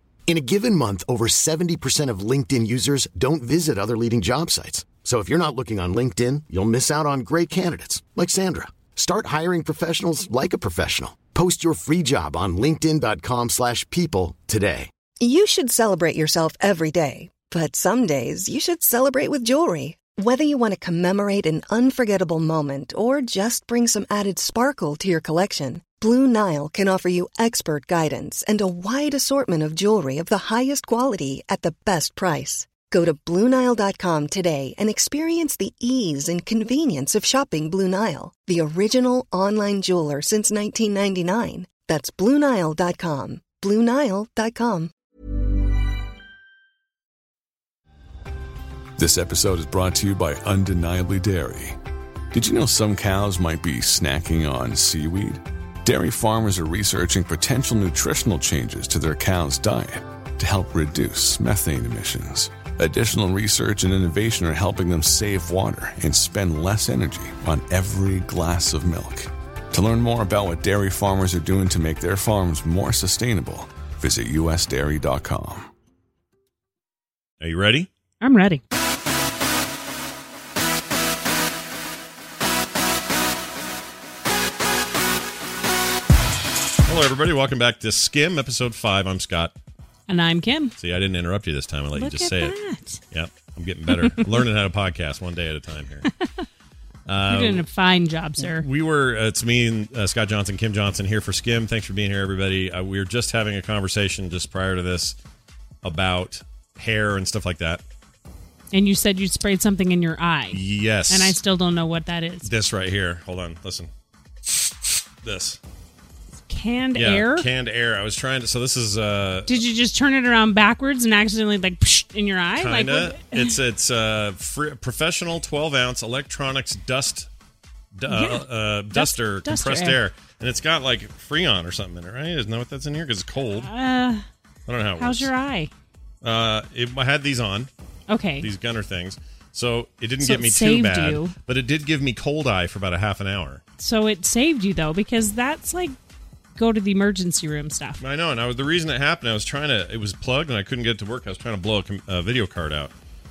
In a given month, over 70% of LinkedIn users don't visit other leading job sites. So if you're not looking on LinkedIn, you'll miss out on great candidates like Sandra. Start hiring professionals like a professional. Post your free job on linkedin.com slash people today. You should celebrate yourself every day, but some days you should celebrate with jewelry. Whether you want to commemorate an unforgettable moment or just bring some added sparkle to your collection, Blue Nile can offer you expert guidance and a wide assortment of jewelry of the highest quality at the best price. Go to BlueNile.com today and experience the ease and convenience of shopping Blue Nile, the original online jeweler since 1999. That's BlueNile.com. BlueNile.com. This episode is brought to you by Undeniably Dairy. Did you know some cows might be snacking on seaweed? Dairy farmers are researching potential nutritional changes to their cows' diet to help reduce methane emissions. Additional research and innovation are helping them save water and spend less energy on every glass of milk. To learn more about what dairy farmers are doing to make their farms more sustainable, visit usdairy.com. Are you ready? I'm ready. Hello, everybody. Welcome back to Skim, episode five. I'm Scott. And I'm Kim. See, I didn't interrupt you this time. I let Look you just at say it. that. Yep, I'm getting better. Learning how to podcast one day at a time here. Uh, You're doing a fine job, sir. we were, uh, it's me and uh, Scott Johnson, Kim Johnson here for Skim. Thanks for being here, everybody. Uh, we were just having a conversation just prior to this about hair and stuff like that. And you said you sprayed something in your eye. Yes. And I still don't know what that is. This right here. Hold on. Listen. This. Canned air? Canned air. I was trying to, so this is, uh, Did you just turn it around backwards and accidentally, like, psh, in your eye? Like, Kinda. what- it's it's uh, free, professional twelve ounce electronics dust du- uh, uh, duster, duster compressed air. air. and it's got like freon or something in it, right? Isn't that what that's in here? Because it's cold. I uh, don't know how. It how's works. your eye? Uh, it, I had these on Okay. these gunner things, so it didn't So get it me too saved bad, you. but it did give me cold eye for about a half an hour. so it saved you, though, because that's like go to the emergency room stuff. I know, and I was the reason it happened. I was trying to. It was plugged, and I couldn't get it to work. I was trying to blow a, com- a video card out,